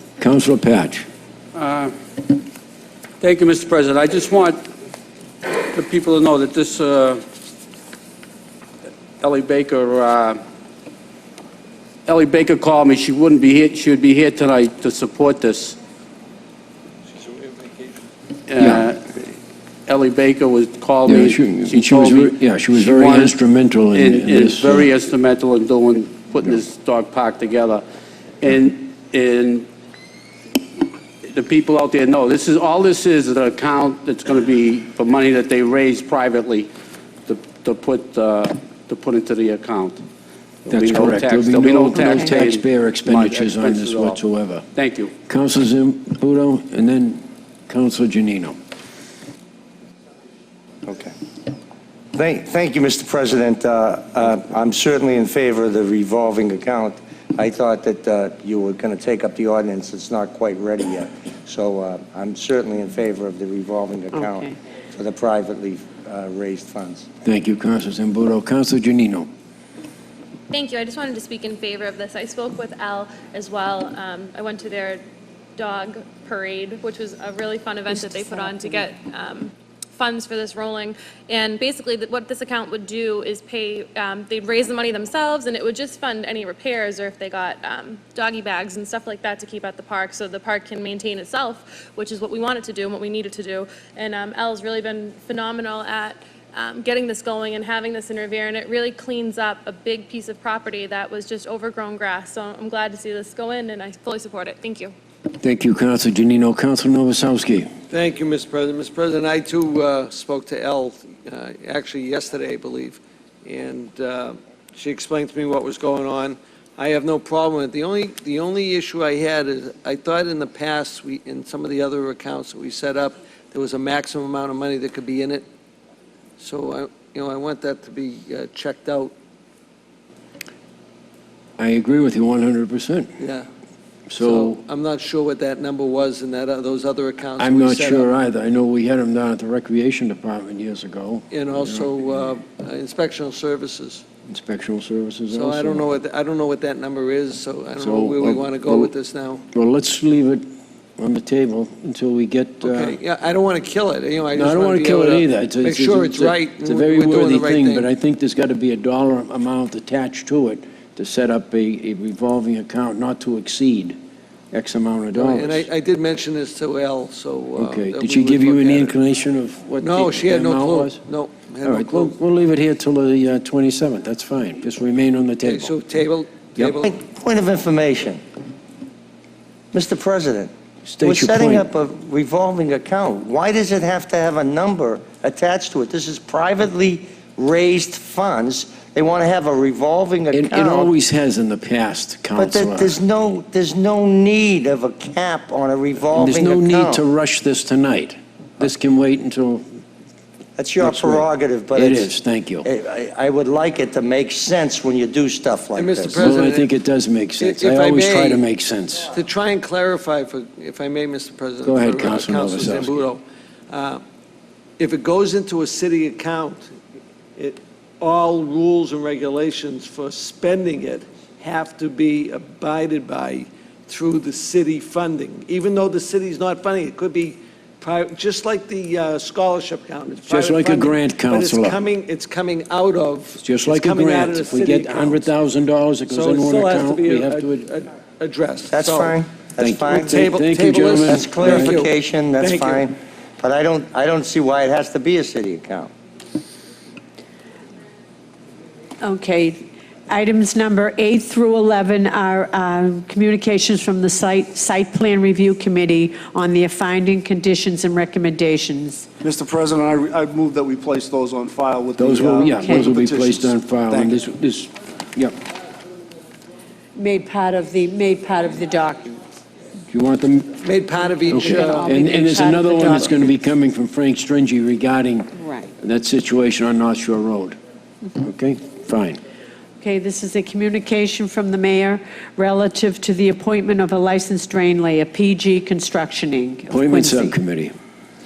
Councilor Patch. Thank you, Mr. President. I just want the people to know that this uh, Ellie Baker, uh, Ellie Baker called me, she wouldn't be here, she would be here tonight to support this. Yeah. Uh, Ellie Baker was, called Yeah, me. she- She she was told me ver- yeah, she was she very wanted- instrumental in- in is this, uh, Very instrumental in doing, putting this dog park together. And, and the people out there know, this is, all this is, is an account that's going to be for money that they raise privately to, to put, uh, to put into the account. There'll be That's no correct. tax- There'll be no no tax paid, taxpayer my expenditures on expenses this at all. whatsoever. Thank you. Councilor Zambudo, and then Councilor Janino. Okay. Thank, thank you, Mr. President. Uh, uh, I'm certainly in favor of the revolving account. I thought that uh, you were going to take up the ordinance, it's not quite ready yet. So uh, I'm certainly in favor of the revolving Okay. account for the privately uh, raised funds. Thank you, Councilor Zambudo. Councilor Janino. Thank you. I just wanted to speak in favor of this. I spoke with Al as well. Um, I went to their dog parade, which was a really fun event that they put on to get um, funds for this rolling. And basically, that- what this account would do is pay, um, they'd raise the money themselves, and it would just fund any repairs or if they got um, doggy bags and stuff like that to keep at the park, so the park can maintain itself, which is what we wanted to do and what we needed to do. And um, Al's really been phenomenal at um, getting this going and having this in Revere, and it really cleans up a big piece of property that was just overgrown grass. So I'm glad to see this go in, and I fully support it. Thank you. Thank you, Councilor Janino. Councilor Novoselsky. Thank you, Mr. President. Mr. President, I too uh, spoke to Elle, uh, actually yesterday, I believe, and uh, she explained to me what was going on. I have no problem with it. The only, the only issue I had is, I thought in the past, we, in some of the other accounts that we set up, there was a maximum amount of money that could be in it. So I, you know, I want that to be uh, checked out, I agree with you 100%. yeah. So I'm not sure what that number was in that, uh, those other accounts that I'm we not set up. sure either. I know we had him down at the Recreation Department years ago, And also uh, inspectional services. Inspectional Services also. So I don't know what, I don't know what that number is, so I don't So, know where we uh, want to go with this now. Well, let's leave it on the table until we get... uh, Okay, yeah, I don't want to kill it, you know, I No, just I don't want want to to kill it be either. able It's- to make it's- sure it's it's a- right, and It's a we're very doing worthy the right thing, but thing. I think there's got to be a dollar amount attached to it to set up a a revolving account not to exceed X amount of And dollars. I, I did mention this to Elle, so. uh, Okay, did that we she would give you look any at it. inclination of what the No, she had the no amount clue, was? no, had All no right, we'll, clue. we'll leave it here till the uh, 27th, that's fine, just remain on the Okay, table. so table, Yep. table. Point of information. Mr. President, State we're your setting point. up a revolving account. Why does it have to have a number attached to it? This is privately raised funds. They want to have a revolving It account. it always has in the past, But Counselor. there- there's no, there's no need of a cap on a And revolving There's account. no need to rush this tonight. This can wait until, That's your That's right. prerogative, but it it's... is, thank you. I I- I would like it to make sense when you do stuff like And this. Mr. Well, I President, think it does make sense. if I I always try may- to make sense. To try and clarify, for, if I may, Mr. President. Go ahead, for, uh, Councilman Councilor Novoselsky. Zambudo. Uh, If it goes into a city account, it, all rules and regulations for spending it have to be abided by through the city funding, even though the city's not funding, it could be private, just like the uh, scholarship account. it's Just private like a funding, grant, But Counselor. it's coming, it's coming out of. It's just it's like a coming out grant. of the If we city get accounts. $100,000, it goes So it in one still has to account, be we have to... ad- a- a- addressed. That's So- fine. That's Thank you. fine. Thank- Table- Thank you, table is- gentlemen. That's Thank you. clarification, that's Thank you. fine. But I don't, I don't see why it has to be a city account. Okay, items number eight through 11 are um, communications from the Site, Site Plan Review Committee on their finding, conditions, and recommendations. Mr. President, I, I move that we place those on file with the. Those uh, will, yeah, Okay. those will be petitions. placed on file, and Thank you. this, this, yep. Made part of the, made part of the doc. Do you want them? Made part of each, Okay. uh, I'll be And, and there's inside another um, the one that's dock. going to be coming from Frank Stringy regarding Right. Mm-hmm. that situation on North Shore Road. Okay, fine. Okay, this is a communication from the mayor relative to the appointment of a licensed drain layer, PG Construction Inc. of Appointment Quincy. Subcommittee.